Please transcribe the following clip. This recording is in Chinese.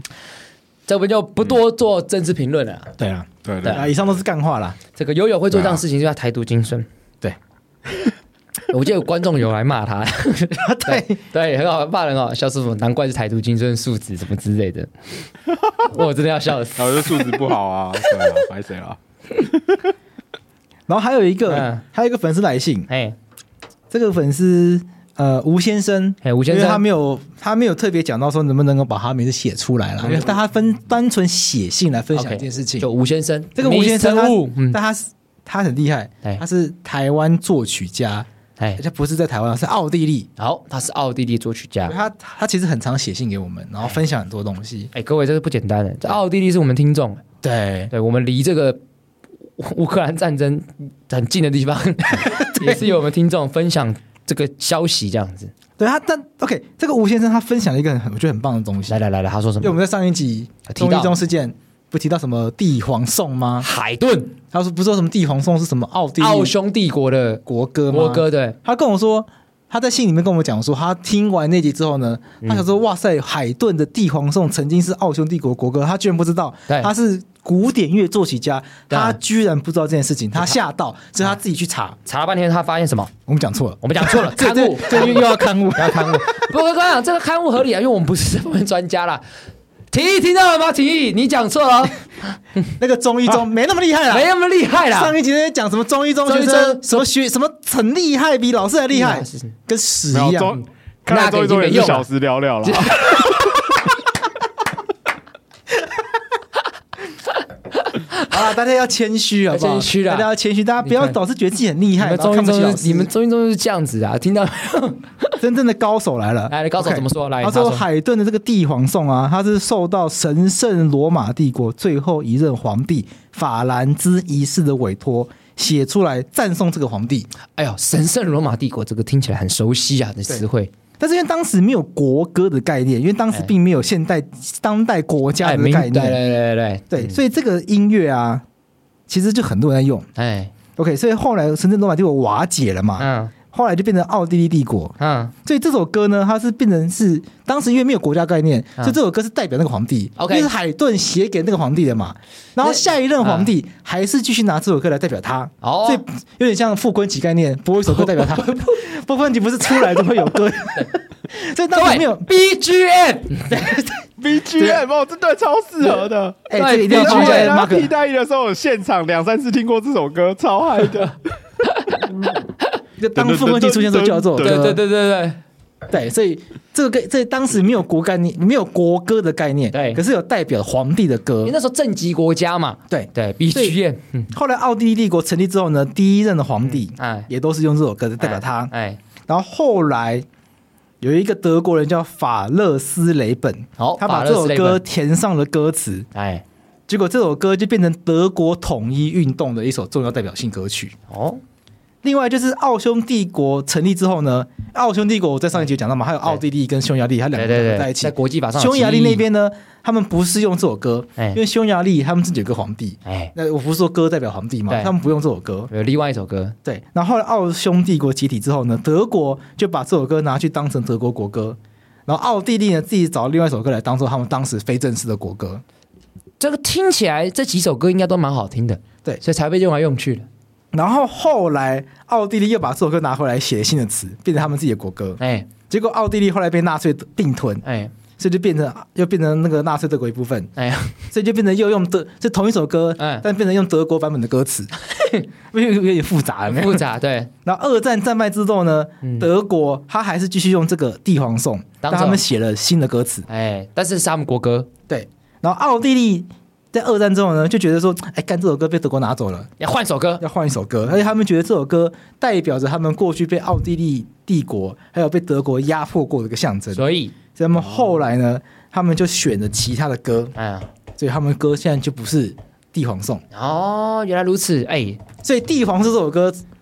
这我们就不多做政治评论了啊。对啊，对对对啊，以上都是干话啦。这个悠悠会做这样的事情，就叫台独精神。对， 我记得有观众有来骂他，对， 对，很好，骂人哦，笑死我，难怪是台独精神素质什么之类 的，我真的要笑死。然后就素质不好啊，对啊，白谁 了？ 然后还有一个嗯，还有一个粉丝来信， 哎这个粉丝呃吴先生，哎，吴先因为他生，没有他没有特别讲到说能不能够把他名字写出来了，因为但他分单纯写信来分享嗯 OK，一件事情。就吴先生，这个吴先生迷他生物，嗯，但他是他很厉害哎，他是台湾作曲家，哎而，且不是在台湾，是奥地利。好，他是奥地利作曲家。他他其实很常写信给我们，然后分享很多东西。哎，各位，这是不简单的，这奥地利是我们听众，对，对我们离这个乌乌克兰战争很近的 地方，也是有我们听众分享这个消息这样子。对他但 OK，这个吴先生他分享了一个很我觉得很棒的东西来，来来来，他说什因为我么？们在上一集提中到一中事件不提到什么帝皇颂吗？海顿，他说不是说什么帝皇颂是什么奥地利奥匈帝国的国歌吗？国歌，对，他跟我说，他在信里面跟我们讲说，他听完那集之后呢，嗯他想说，哇塞，海顿的《帝皇颂》曾经是奥匈帝国国歌，他居然不知道，对他是古典乐作曲家，对啊他居然不知道这件事情，他吓到，所以他自己去查。查了半天，他发现什么？我们讲错了，我们讲错了，刊物， 这又又要刊物， 要刊物。不过我跟你讲，这个刊物合理啊，因为我们不是这方面专家啦。廷义听到了吗？廷义，你讲错了哦，那个中医中没那么厉害啦。啊没那么厉害啦。哎上一集在讲什么中医中中学医生中什么学什么很厉害，比老师还厉害是是，跟屎没一有样中。，看来那个终于终于已经没一用小了时聊聊了。好啦，大家要谦虚好不好？谦虚啦大家要谦虚，大家不要你看老是觉得自己很厉你害，们然后中看医不起老中师。你们中医中是这样子啊，听到没有？真正的高手来了，来高手 OK 怎么说来他他说说海顿的这个帝皇颂啊，他是受到神圣罗马帝国最后一任皇帝法兰兹一世的委托。写出来赞颂这个皇帝，哎呦，神圣罗马帝国这个听起来很熟悉啊，这词汇。但是因为当时没有国歌的概念，因为当时哎并没有现代当代国家哎，的明概对对念，对对对，嗯对，所以这个音乐啊，其实就很多人在用。哎， OK，所以后来神圣罗马帝国瓦解了嘛，嗯后来就变成奥地利帝国。嗯所以这首歌呢，它是变成是当时因为没有国家概念，啊所以这首歌是代表那个皇帝 OK 因为是海顿写给那个皇帝的嘛。然后下一任皇帝还是继续拿这首歌来代表他，嗯哦所以有点像傅昆萁概念，播一首歌代 表他。傅昆萁不是出来都会有歌， 所以当时没有。 BGM， BGM 哦，这段超适合的。 哎、对这个一定要记然对后下来在对他，Mark 替代役的时候，现场两三次听过这首歌，超嗨的。就当傅昆萁出现的时候就要这首歌。对对对对对，对，所以这个歌，这当时没有国概念，没有国歌的概念，对可是有代表皇帝的歌因为，那时候政级国家嘛，对。对 BGM，嗯后来奥地利帝国成立之后呢，第一任的皇帝，哎也都是用这首歌代表他。哎，然后后来有一个德国人叫法勒斯雷本，好他把法这勒首斯雷歌本填上了歌词，哎结果这首歌就变成德国统一运动的一首重要代表性歌曲。哦，另外就是奥匈帝国成立之后呢，奥匈帝国我在上一集有讲到嘛，还有奥地利跟匈牙利，它两对个对对，在一起在。国际法上有匈牙利歧义那，边呢，他们不是用这首歌，哎因为匈牙利他们自己有个皇帝。哎，那我不是说歌代表皇帝嘛，对他们不用这首歌。有另外一首歌，对，然后后来奥匈帝国解体之后呢，德国就把这首歌拿去当成德国国歌，然后奥地利呢自己找另外一首歌来当做他们当时非正式的国歌。这个听起来这几首歌应该都蛮好听的，对所以才被用来用去的，然后后来奥地利又把这首歌拿回来写新的词，变成他们自己的国歌。哎结果奥地利后来被纳粹并吞，哎所以就变成又变成那个纳粹德国一部分。哎，所以就变成又用德，是同一首歌，嗯但变成用德国版本的歌词，有点有点复杂，有没有复杂，对，然后二战战败之后呢，嗯德国他还是继续用这个帝皇颂，但当作他们写了新的歌词。哎，但是是他们国歌对，然后奥地利在二战之后呢，就觉得说，哎，干这首歌被德国拿走了，要换首歌，要换一首歌，而且他们觉得这首歌代表着他们过去被奥地利帝国还有被德国压迫过的一个象征。所所以以他们后来呢，他们就选了其他的歌，哎呀。所以他们歌现在就不是帝皇颂。哦，原来如此，哎，所以帝皇是这首歌